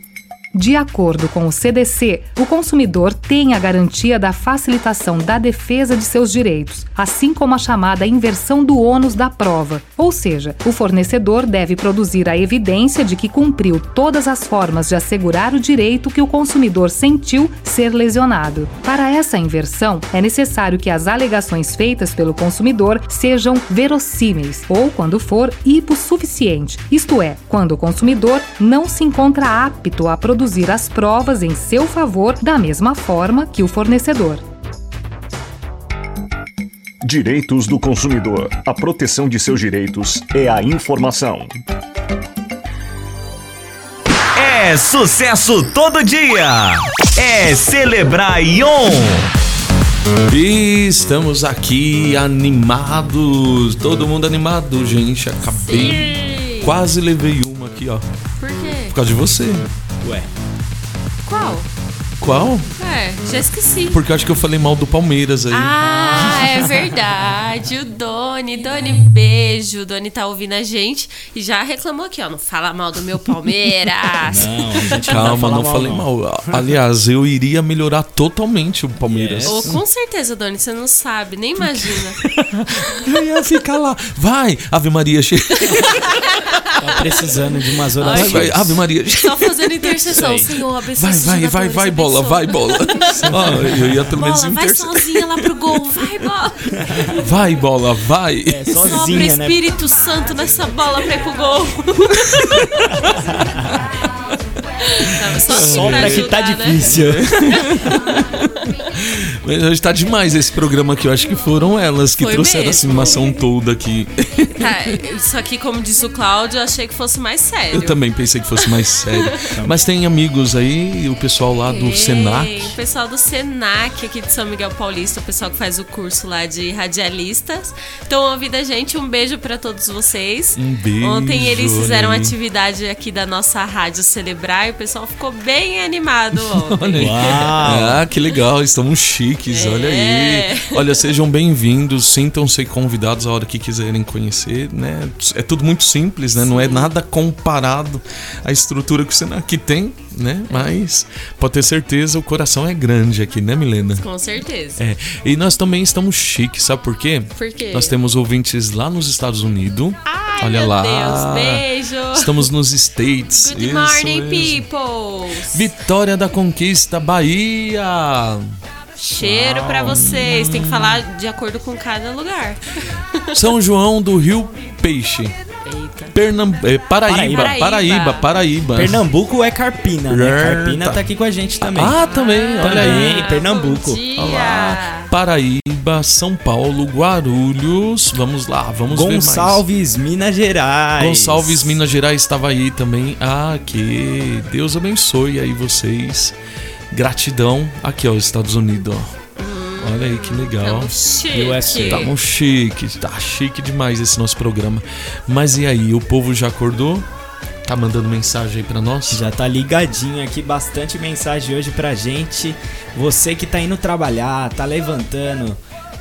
De acordo com o CDC, o consumidor tem a garantia da facilitação da defesa de seus direitos, assim como a chamada inversão do ônus da prova. Ou seja, o fornecedor deve produzir a evidência de que cumpriu todas as formas de assegurar o direito que o consumidor sentiu ser lesionado. Para essa inversão, é necessário que as alegações feitas pelo consumidor sejam verossímeis ou, quando for, hipossuficiente, isto é, quando o consumidor não se encontra apto a produzir as provas em seu favor da mesma forma que o fornecedor. Direitos do consumidor. A proteção de seus direitos é a informação. É sucesso todo dia. É celebrar Ion. E estamos aqui animados, todo mundo animado, gente. Acabei, quase levei uma aqui, ó. Por quê? Por causa de você. Ué. Qual? Qual? É, já esqueci. Porque eu acho que eu falei mal do Palmeiras aí. Ah, é verdade. O Doni. Doni, beijo. O Doni tá ouvindo a gente e já reclamou aqui, ó. Não fala mal do meu Palmeiras. Não, a gente Calma, não mal, falei não. mal. Aliás, eu iria melhorar totalmente o Palmeiras. Ô, com certeza, Doni, você não sabe, nem imagina. Eu ia ficar lá. Vai, Ave Maria. che- Tá precisando de umas Vai, orações. vai, Ave Maria. Só fazendo intercessão. Senhor, abençoa Vai, vai, vai, vai, bola, abençoa. vai, bola. Ó, eu ia pelo menos Bola, vai sozinha lá pro gol. Vai, bola. Vai, bola, vai. É, Sopra sozinha, né? Espírito Santo nessa bola pra ir pro gol. Só pra pra que tá né? difícil. Mas hoje tá demais esse programa aqui. Eu acho que foram elas que Foi trouxeram a mesmo. animação toda aqui. Tá, isso aqui, como disse o Cláudio, eu achei que fosse mais sério. Eu também pensei que fosse mais sério. Mas tem amigos aí, o pessoal lá do Ei, Senac. O pessoal do Senac aqui de São Miguel Paulista, o pessoal que faz o curso lá de radialistas. Estão ouvindo a gente. Um beijo pra todos vocês. Um beijo, Ontem eles fizeram aí. atividade aqui da nossa rádio celebrar e o pessoal ficou bem animado ontem. Olha aí. Ah, que legal, estamos chiques, olha É. aí. Olha, sejam bem-vindos, sintam-se convidados a hora que quiserem conhecer, né? É tudo muito simples, né? Não é nada comparado à estrutura que o Senac tem, né? Mas pode ter certeza, o coração é grande aqui, né, Milena? Com certeza. É, e nós também estamos chiques, sabe por quê? Por quê? Nós temos ouvintes lá nos Estados Unidos. Olha meu lá. Deus, beijo. Estamos nos States. Good Isso morning, mesmo. people. Vitória da Conquista, Bahia. Cheiro pra vocês. Tem que falar de acordo com cada lugar. São João do Rio Peixe. Eita. Pernam... é, Paraíba, Paraíba. Paraíba, Paraíba. Pernambuco é Carpina, né? Carpina tá. aqui com a gente também. Ah, também, olha aí. Pernambuco. Olá. Paraíba, São Paulo, Guarulhos. Vamos lá, vamos ver mais. Gonçalves, Minas Gerais. Gonçalves, Minas Gerais estava aí também. Ah, que Deus abençoe aí vocês. Gratidão. Aqui, ó, Estados Unidos, ó. Olha aí que legal. Tamo chique. USA. Tamo chique, tá chique demais esse nosso programa. Mas e aí, o povo já acordou? Tá mandando mensagem aí pra nós? Já tá ligadinho aqui, bastante mensagem hoje pra gente. Você que tá indo trabalhar, tá levantando,